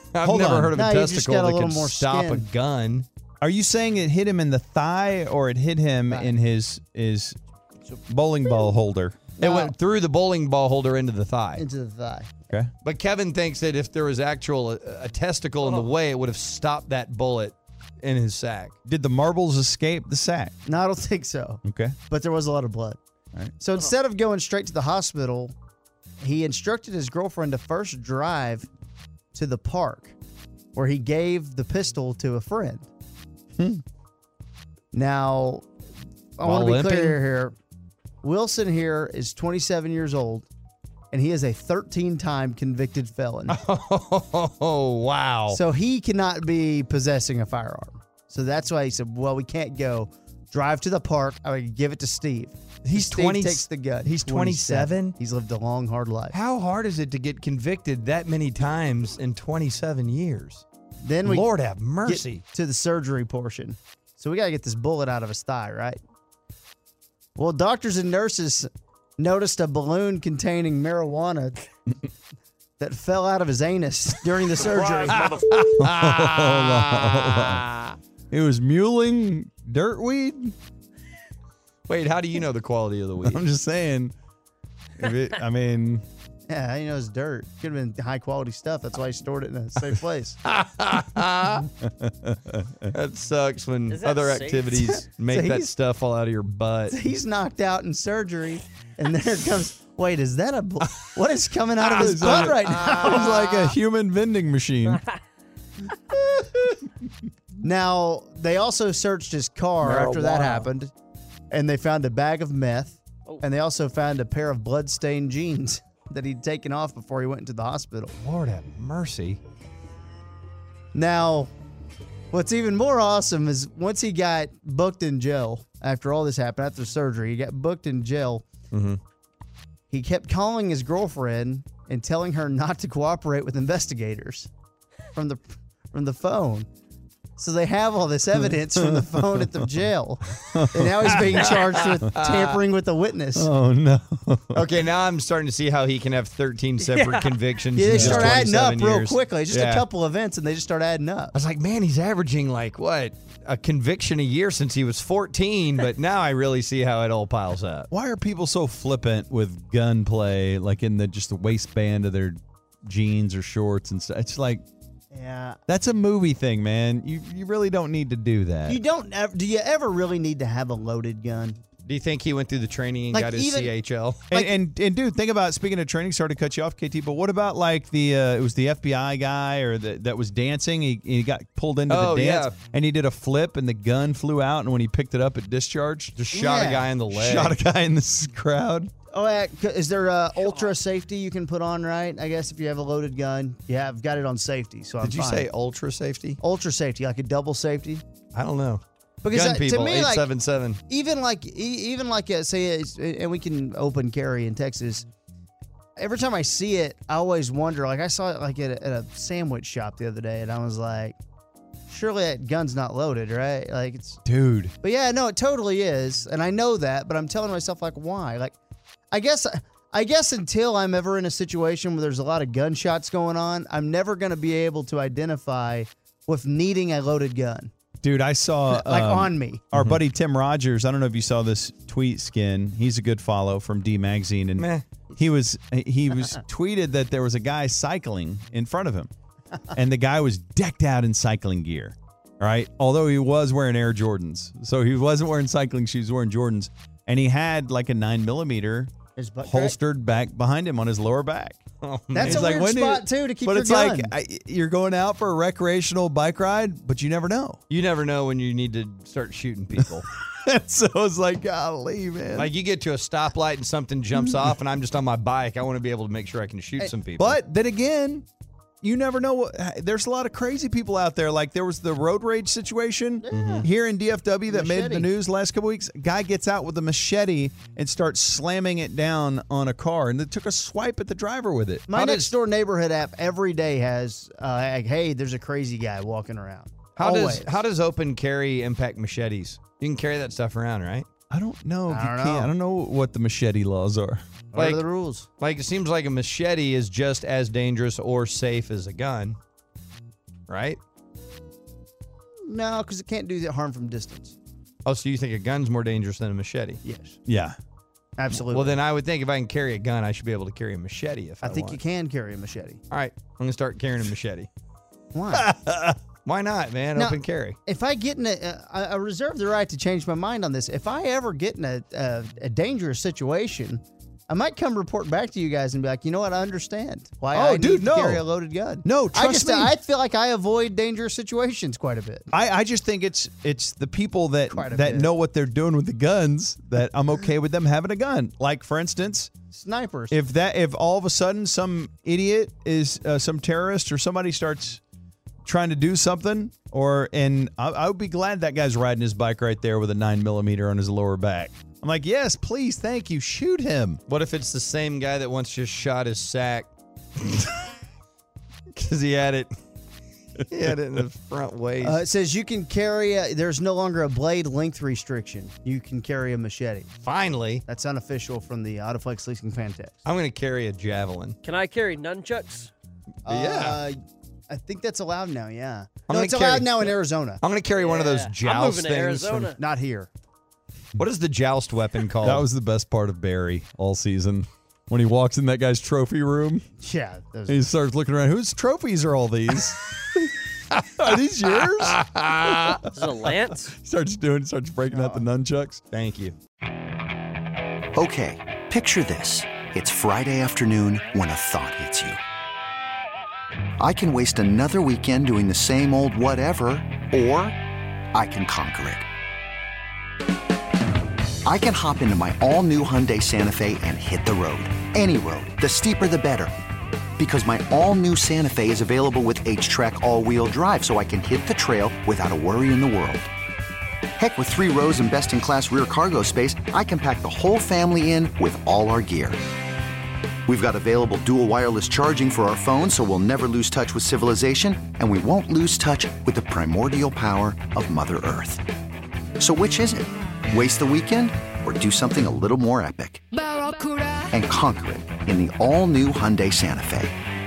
I've Hold never on. heard of a No, you just testicle got a that little could more stop a skin. gun. Are you saying it hit him in the thigh or it hit him in his his bowling ball holder? It No. went through the bowling ball holder into the thigh. into the thigh. Okay. But Kevin thinks that if there was actual a, a testicle in the way, it would have stopped that bullet in his sack. Did the marbles escape the sack? No, I don't think so. Okay. But there was a lot of blood. Right. So instead of going straight to the hospital, he instructed his girlfriend to first drive to the park where he gave the pistol to a friend. Now, I want While to be limping? clear here. Wilson here is 27 years old, and he is a 13 time convicted felon. Oh wow! So he cannot be possessing a firearm. So that's why he said, "Well, we can't go. Drive to the park. I would give it to Steve. He's Steve 20 Takes the gun. he's 27? He's lived a long, hard life. How hard is it to get convicted that many times in 27 years? Then we Lord have get mercy. to the surgery portion. So we gotta get this bullet out of his thigh, right? Well, doctors and nurses noticed a balloon containing marijuana that fell out of his anus during the surgery. It was muling dirt weed. Wait, how do you know the quality of the I'm weed? just saying. If it, I mean, yeah, you know it's dirt. Could have been high quality stuff. That's why he stored it in a safe place. that sucks when Is that other safe? activities make that he's- stuff fall out of your butt. he's knocked out in surgery, and there it comes. Wait, is that a? bl- What is coming out of his butt right now? it's like a human vending machine. Now they also searched his car after that Marijuana. happened, and they found a bag of meth, Oh. and they also found a pair of bloodstained jeans that he'd taken off before he went into the hospital. Lord have mercy. Now, what's even more awesome is once he got booked in jail after all this happened, after surgery, he got booked in jail. Mm-hmm. He kept calling his girlfriend and telling her not to cooperate with investigators from the from the phone. So they have all this evidence from the phone at the jail, and now he's being charged with tampering with a witness. Oh no. Okay, now I'm starting to see how he can have 13 separate convictions. yeah, in they just start adding up 27 real years. quickly. Just Yeah. a couple events, and they just start adding up. I was like, man, he's averaging like what a conviction a year since he was 14, but now I really see how it all piles up. Why are people so flippant with gunplay, like in the just the waistband of their jeans or shorts and stuff? It's like Yeah, that's a movie thing, man. You you really don't need to do that. You don't ever, do you ever really need to have a loaded gun? Do you think he went through the training and Like, got his even- CHL? Like- and, and and dude, think about speaking of training. Sorry to cut you off, KT, but what about like the uh, it was the FBI guy or the, that was dancing? He, he got pulled into Oh, the dance yeah. and he did a flip and the gun flew out and when he picked it up, it discharged. Just shot Yeah. a guy in the leg. shot a guy in this crowd. Oh, yeah, c- is there uh, ultra safety you can put on? Right, I guess if you have a loaded gun, yeah, I've got it on safety. So I'm Did you fine. say ultra safety? ultra safety, like a double safety? I don't know. Because Gun that- to people, me, like- 877. even like e- even like uh, say it's- and we can open carry in Texas. Every time I see it, I always wonder. Like I saw it like at a, at a sandwich shop the other day, and I was like, surely that gun's not loaded, right? Like it's, Dude. but yeah, no, it totally is, and I know that. But I'm telling myself like, why? Like, I guess. I guess until I'm ever in a situation where there's a lot of gunshots going on, I'm never going to be able to identify with needing a loaded gun, Dude, I saw like um, on me. Our buddy Tim Rogers, I don't know if you saw this tweet skin. He's a good follow from D Magazine and Meh. he was he was tweeted that there was a guy cycling in front of him. And the guy was decked out in cycling gear. All right? Although he was wearing Air Jordans. So he wasn't wearing cycling shoes, he was wearing Jordans. And he had like a nine millimeter His butt crack? holstered back behind him on his lower back. That's a It's like, weird when do you- spot too to keep But your it's gun. like I, you're going out for a recreational bike ride, but you never know. You never know when you need to start shooting people. so it's like, golly, man. like you get to a stoplight and something jumps off, and I'm just on my bike. I want to be able to make sure I can shoot some people. but then again, you never know. What, there's a lot of crazy people out there. Like there was the road rage situation here in DFW that made Mm-hmm. Machete. the news last couple weeks. Guy gets out with a machete and starts slamming it down on a car, and it took a swipe at the driver with it. My How next does- door neighborhood app every day has uh, like, hey, there's a crazy guy walking around. how Always. does how does open carry impact machetes? You can carry that stuff around, right? I don't know. If I you don't can't. know. I don't know what the machete laws are. what like- are the rules? Like it seems like a machete is just as dangerous or safe as a gun, right? No, because it can't do that harm from distance. Oh, so you think a gun's more dangerous than a machete? Yes, Yeah. absolutely. Well, then I would think if I can carry a gun, I should be able to carry a machete. If I, I think you want. can carry a machete. All right, I'm gonna start carrying a machete. Why? Why not, man? Now- Open carry. if I get in a, uh, I I reserve the right to change my mind on this. If I ever get in a, a, a dangerous situation, I might come report back to you guys and be like, you know what? I understand why Oh, I need dude, to no. carry a loaded gun. No, I just trust me. I feel like I avoid dangerous situations quite a bit. I, I just think it's it's the people that Quite a that bit. know what they're doing with the guns that I'm okay with them having a gun. Like for instance, Snipers. if that if all of a sudden some idiot is uh, some terrorist or somebody starts trying to do something or and I, I would be glad that guy's riding his bike right there with a nine millimeter on his lower back. I'm like, yes, please, thank you, shoot him. What if it's the same guy that once just shot his sack because he had it? He had it in the front waist. Uh, it says you can carry a, there's no longer a blade length restriction. You can carry a machete. Finally, That's unofficial from the Autoflex leasing fan text. I'm gonna carry a javelin. Can I carry nunchucks? Uh, I think that's allowed now, yeah. I'm no, gonna it's carry- allowed now in Arizona. I'm gonna carry one of those Yeah, I'm joust moving to things. Arizona. Not here. From, what is the joust weapon called? That was the best part of Barry all season when he walks in that guy's trophy room. Yeah. those- And he starts looking around. Whose trophies are all these? are these yours? This is a lance. starts doing, starts breaking out the nunchucks. Thank you. Okay, picture this. It's Friday afternoon when a thought hits you. I can waste another weekend doing the same old whatever, or I can conquer it. I can hop into my all new Hyundai Santa Fe and hit the road. Any road. The steeper, the better. Because my all new Santa Fe is available with H Track all wheel drive, so I can hit the trail without a worry in the world. Heck, with three rows and best in class rear cargo space, I can pack the whole family in with all our gear. We've got available dual wireless charging for our phones, so we'll never lose touch with civilization, and we won't lose touch with the primordial power of Mother Earth. So, which is it? Waste the weekend or do something a little more epic and conquer it in the all new Hyundai Santa Fe?